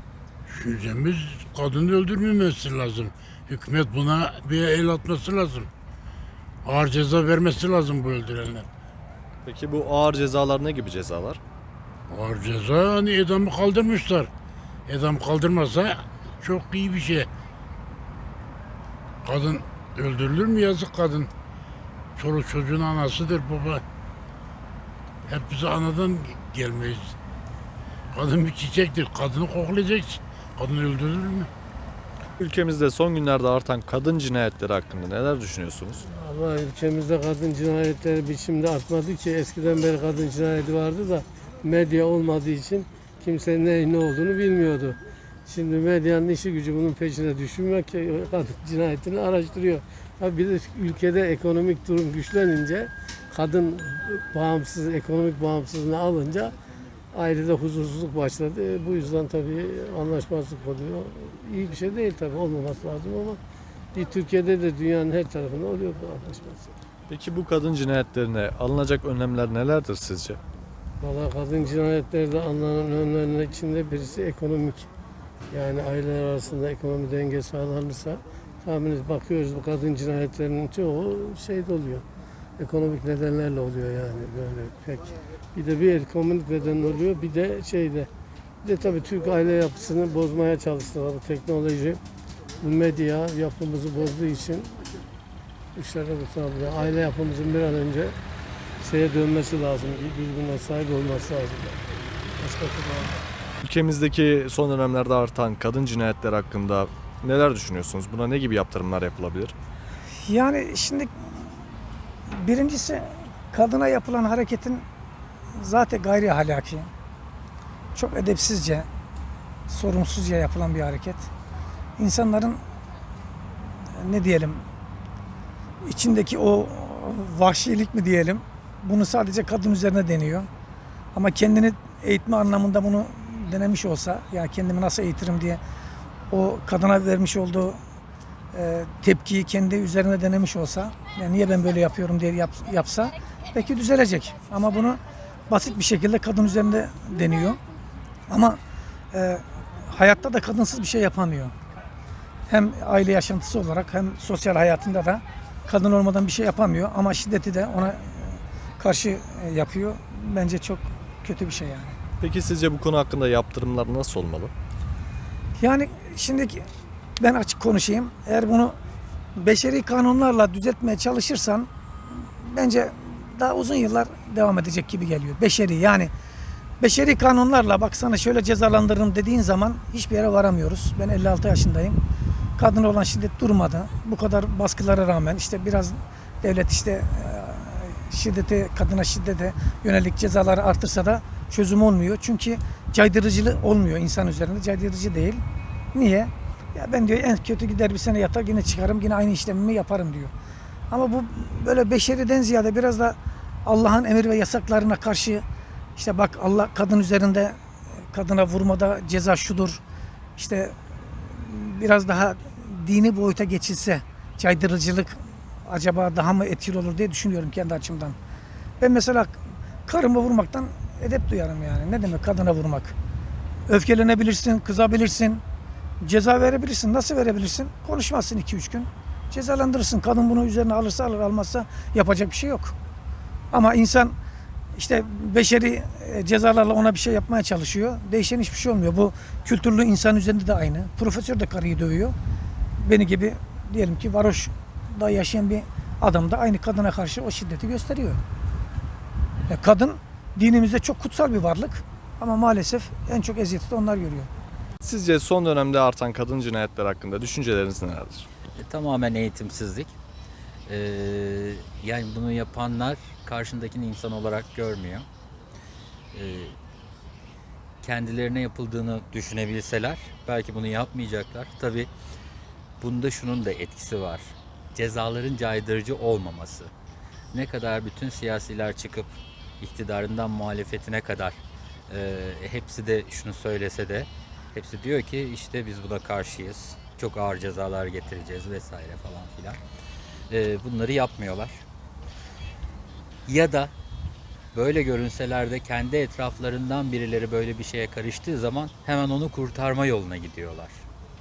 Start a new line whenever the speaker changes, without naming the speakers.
Düşüncemiz kadını öldürmemesi lazım. Hükümet buna bir el atması lazım. Ağır ceza vermesi lazım bu öldürenler.
Peki bu ağır cezalar ne gibi cezalar?
Ağır ceza hani edamı kaldırmışlar. Edam kaldırmasa çok iyi bir şey. Kadın öldürülür mü yazık kadın. Çoluk çocuğun anasıdır baba. Hep bize anadan gelmeyiz. Kadın bir çiçektir. Kadını koklayacaksın. Kadın öldürülür mü?
Ülkemizde son günlerde artan kadın cinayetleri hakkında neler düşünüyorsunuz?
Ama ülkemizde kadın cinayetleri biçimde artmadı ki eskiden beri kadın cinayeti vardı da medya olmadığı için kimse ne ne olduğunu bilmiyordu. Şimdi medyanın işi gücü bunun peşine düşmüyor ki kadın cinayetini araştırıyor. Tabii bir de ülkede ekonomik durum güçlenince kadın bağımsız ekonomik bağımsızlığını alınca ailede huzursuzluk başladı. E, Bu yüzden tabii anlaşmazlık oluyor. İyi bir şey değil tabii olmaması lazım ama bir Türkiye'de de dünyanın her tarafında oluyor bu anlaşmazlık.
Peki bu kadın cinayetlerine alınacak önlemler nelerdir sizce?
Valla kadın cinayetlerde alınan önlemlerin içinde birisi ekonomik. Yani aileler arasında ekonomi denge sağlanırsa tahmin bakıyoruz bu kadın cinayetlerinin çoğu şeyde oluyor. Ekonomik nedenlerle oluyor yani böyle pek. Bir de bir ekonomik neden oluyor bir de şeyde. Bir de tabii Türk aile yapısını bozmaya çalıştılar. Bu teknoloji, bu medya yapımızı bozduğu için işlere bu tabii. Aile yapımızın bir an önce şeye dönmesi lazım. Birbirine saygı olması lazım. Başka türlü.
Ülkemizdeki son dönemlerde artan kadın cinayetleri hakkında neler düşünüyorsunuz? Buna ne gibi yaptırımlar yapılabilir?
Yani şimdi birincisi kadına yapılan hareketin zaten gayri ahlaki. Çok edepsizce, sorumsuzca yapılan bir hareket. İnsanların ne diyelim içindeki o vahşilik mi diyelim bunu sadece kadın üzerine deniyor. Ama kendini eğitme anlamında bunu denemiş olsa ya kendimi nasıl eğitirim diye o kadına vermiş olduğu e, tepkiyi kendi üzerine denemiş olsa, yani niye ben böyle yapıyorum diye yap- yapsa belki düzelecek. Ama bunu basit bir şekilde kadın üzerinde deniyor. Ama e, hayatta da kadınsız bir şey yapamıyor. Hem aile yaşantısı olarak hem sosyal hayatında da kadın olmadan bir şey yapamıyor. Ama şiddeti de ona e, karşı e, yapıyor. Bence çok kötü bir şey yani.
Peki sizce bu konu hakkında yaptırımlar nasıl olmalı?
Yani şimdi ben açık konuşayım. Eğer bunu beşeri kanunlarla düzeltmeye çalışırsan bence daha uzun yıllar devam edecek gibi geliyor. Beşeri yani beşeri kanunlarla bak sana şöyle cezalandırırım dediğin zaman hiçbir yere varamıyoruz. Ben 56 yaşındayım. Kadın olan şiddet durmadı. Bu kadar baskılara rağmen işte biraz devlet işte e, şiddete, kadına şiddete yönelik cezaları artırsa da çözüm olmuyor. Çünkü caydırıcılığı olmuyor insan üzerinde. Caydırıcı değil. Niye? Ya ben diyor en kötü gider bir sene yatar yine çıkarım yine aynı işlemimi yaparım diyor. Ama bu böyle beşeriden ziyade biraz da Allah'ın emir ve yasaklarına karşı işte bak Allah kadın üzerinde kadına vurmada ceza şudur. İşte biraz daha dini boyuta geçilse caydırıcılık acaba daha mı etkili olur diye düşünüyorum kendi açımdan. Ben mesela karımı vurmaktan edep duyarım yani. Ne demek kadına vurmak? Öfkelenebilirsin, kızabilirsin, ceza verebilirsin. Nasıl verebilirsin? Konuşmazsın 2-3 gün. Cezalandırırsın. Kadın bunu üzerine alırsa alır, almazsa yapacak bir şey yok. Ama insan işte beşeri e, cezalarla ona bir şey yapmaya çalışıyor. Değişen hiçbir şey olmuyor. Bu kültürlü insan üzerinde de aynı. Profesör de karıyı dövüyor. Beni gibi diyelim ki varoşda yaşayan bir adam da aynı kadına karşı o şiddeti gösteriyor. Ya kadın dinimizde çok kutsal bir varlık ama maalesef en çok eziyeti de onlar görüyor.
Sizce son dönemde artan kadın cinayetleri hakkında düşünceleriniz nelerdir?
E, tamamen eğitimsizlik. Ee, yani bunu yapanlar karşındakini insan olarak görmüyor. Ee, kendilerine yapıldığını düşünebilseler belki bunu yapmayacaklar. Tabi bunda şunun da etkisi var. Cezaların caydırıcı olmaması. Ne kadar bütün siyasiler çıkıp iktidarından muhalefetine kadar e, hepsi de şunu söylese de hepsi diyor ki işte biz buna karşıyız. Çok ağır cezalar getireceğiz vesaire falan filan. E, bunları yapmıyorlar. Ya da böyle görünseler de kendi etraflarından birileri böyle bir şeye karıştığı zaman hemen onu kurtarma yoluna gidiyorlar.